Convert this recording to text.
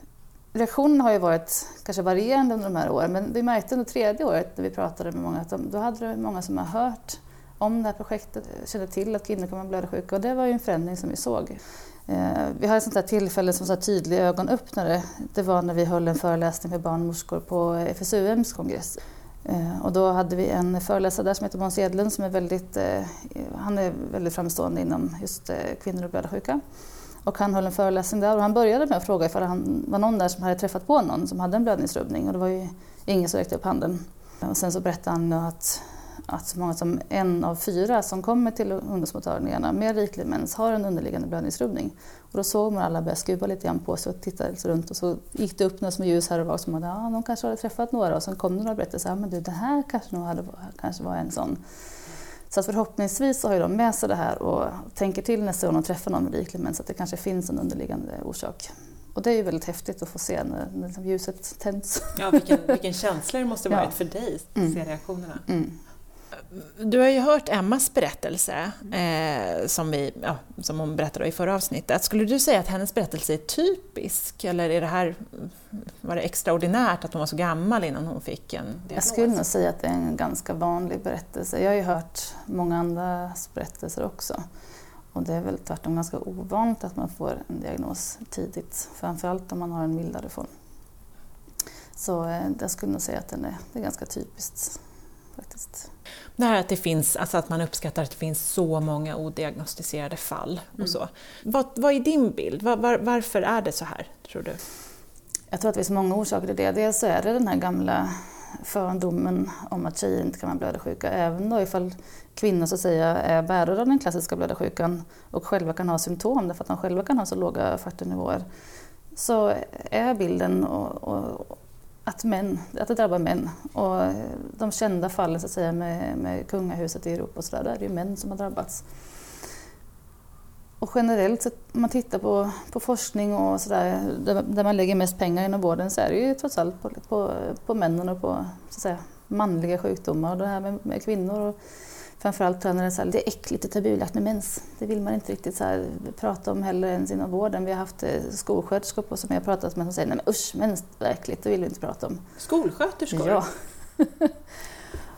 reaktionen har ju varit kanske varierande under de här åren men vi märkte under tredje året när vi pratade med många att de, då hade det många som har hört om det här projektet, kände till att kvinnor kommer att blöda sjuka och det var ju en förändring som vi såg. Eh, vi har ett sånt här tillfälle som var tydlig ögonöppnare. Det var när vi höll en föreläsning för barnmorskor på FSUMs kongress. Eh, och då hade vi en föreläsare där som heter Måns Edlund som är väldigt, eh, han är väldigt framstående inom just eh, kvinnor och blödarsjuka. Och han höll en föreläsning där och han började med att fråga ifall han var någon där som hade träffat på någon som hade en blödningsrubbning och det var ju ingen som räckte upp handen. Och sen så berättade han att, att så många som en av fyra som kommer till ungdomsmottagningarna med riklig mens har en underliggande blödningsrubbning. Och då såg man alla börja skruva lite grann på sig och titta runt och så gick det upp några små ljus här och var som att ja, de kanske hade träffat några och sen kom det några berättelser, ja men du det här kanske nog hade, kanske var en sån. Så att förhoppningsvis så har de med sig det här och tänker till nästa gång de träffar någon med mens att det kanske finns en underliggande orsak. Och det är ju väldigt häftigt att få se när, när ljuset tänds. Ja, vilken, vilken känsla det måste varit ja. för dig att mm. se reaktionerna. Mm. Du har ju hört Emmas berättelse, eh, som, vi, ja, som hon berättade i förra avsnittet. Skulle du säga att hennes berättelse är typisk, eller är det här, var det extraordinärt att hon var så gammal innan hon fick en diagnos? Jag skulle nog säga att det är en ganska vanlig berättelse. Jag har ju hört många andras berättelser också. Och det är väl tvärtom ganska ovanligt att man får en diagnos tidigt, framförallt om man har en mildare form. Så eh, jag skulle nog säga att den är, det är ganska typiskt faktiskt. Det här att det finns, alltså att man uppskattar att det finns så många odiagnostiserade fall och mm. så. Vad, vad är din bild? Var, var, varför är det så här, tror du? Jag tror att det finns många orsaker till det. Dels så är det den här gamla fördomen om att tjejer inte kan vara blödarsjuka. Även då ifall kvinnor så att säga är bärare av den klassiska blödarsjukan och själva kan ha symptom därför att de själva kan ha så låga fakturnivåer. Så är bilden och, och, att, män, att det drabbar män. Och de kända fallen så att säga med, med kungahuset i Europa och så där, där är det ju män som har drabbats. Och generellt, om man tittar på, på forskning och sådär, där, där man lägger mest pengar inom vården så är det ju trots allt på, på, på männen och på så att säga, manliga sjukdomar. Och det här med, med kvinnor och framförallt det är, så här, det är äckligt och tabulagt med mens. Det vill man inte riktigt så här, prata om heller ens inom vården. Vi har haft eh, skolsköterskor som jag har pratat med som säger nej men usch, mens är äckligt, det vill vi inte prata om. Skolsköterskor? Ja.